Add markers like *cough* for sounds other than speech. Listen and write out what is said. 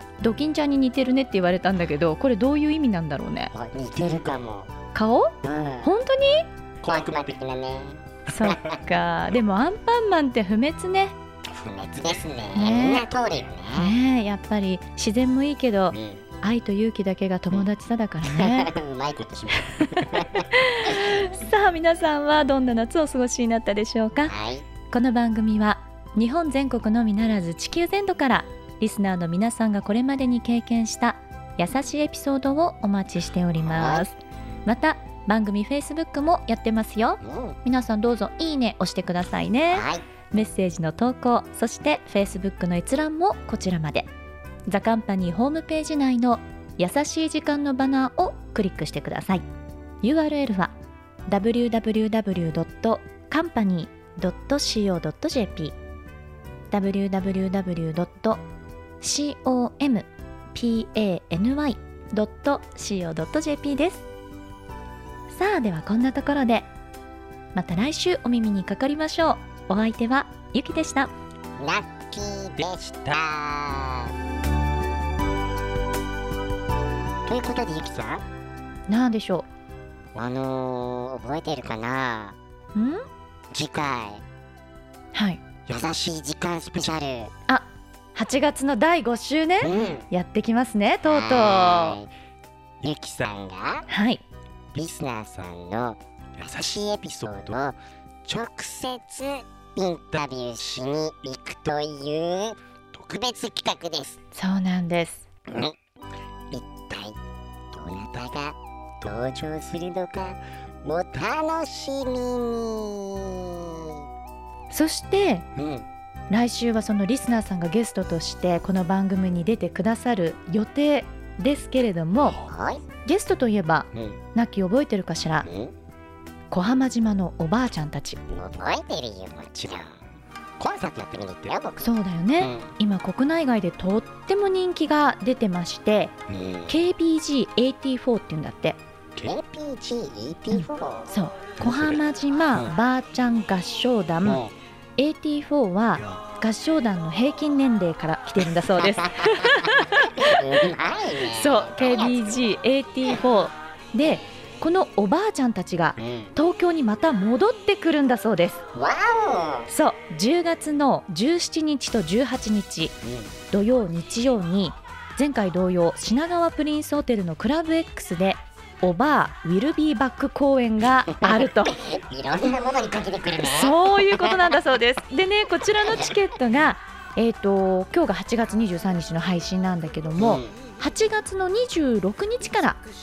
ドキンちゃんに似てるねって言われたんだけどこれどういう意味なんだろうね。あ似てるかも。顔？うん。本当に？悪魔的なね。そっか *laughs* でもアンパンマンって不滅ね不滅ですね。ねみんな通るよね。ねえやっぱり自然もいいけどうん。愛と勇気だけが友達さだからね *laughs* うまいことしま *laughs* さあ皆さんはどんな夏をお過ごしになったでしょうか？す。はい。この番組は日本全国のみならず地球全土からリスナーの皆さんがこれまでに経験した優しいエピソードをお待ちしておりますまた番組 Facebook もやってますよ。うん。皆さんどうぞいいね押してくださいね。はい。メッセージの投稿そして Facebook の閲覧もこちらまで。ザカンパニーホームページ内の優しい時間のバナーをクリックしてください。URL は www.company.co.jp www.company.co.jp ですさあではこんなところで。また来週お耳にかかりましょう。お相手はゆきでした。ラッキーでした。ということでゆきさん、なんでしょあのー、覚えてるかな。うん？次回、はい。優しい時間スペシャル。8月の第5週ね。うん。やってきますねとうとう。ゆきさんが？いリスナーさんの優しいエピソードを直接インタビューしに行くという特別企画です。そうなんですうん一体どなたが登場するのかお楽しみに。そしてうん、来週はそのリスナーさんがゲストとしてこの番組に出てくださる予定ですけれどもはい。ゲストといえばうん、ナッキー覚えてるかしら？うん、小浜島のおばあちゃんたち。覚えてるよもちろん。コンサートやってみに行ったよ僕。そうだよね、うん。今国内外でとっても人気が出てましてうん。KBG84 っていうんだって。KPG84。そう。小浜島うん。ばあちゃん合唱団、うん。84は合唱団の平均年齢から来てるんだそうです。*laughs* そう KBG84 でこのおばあちゃんたちがうん。東京にまた戻ってくるんだそうですわそう10月の17日と18日お。土曜日曜に前回同様品川プリンスホテルのクラブ X でおばあウィルビーバック公演があると *laughs* いろんなものにかけてくるね。そういうことなんだそうですでねこちらのチケットがえー、と今日が8月23日の配信なんだけども、うん。8月の26日から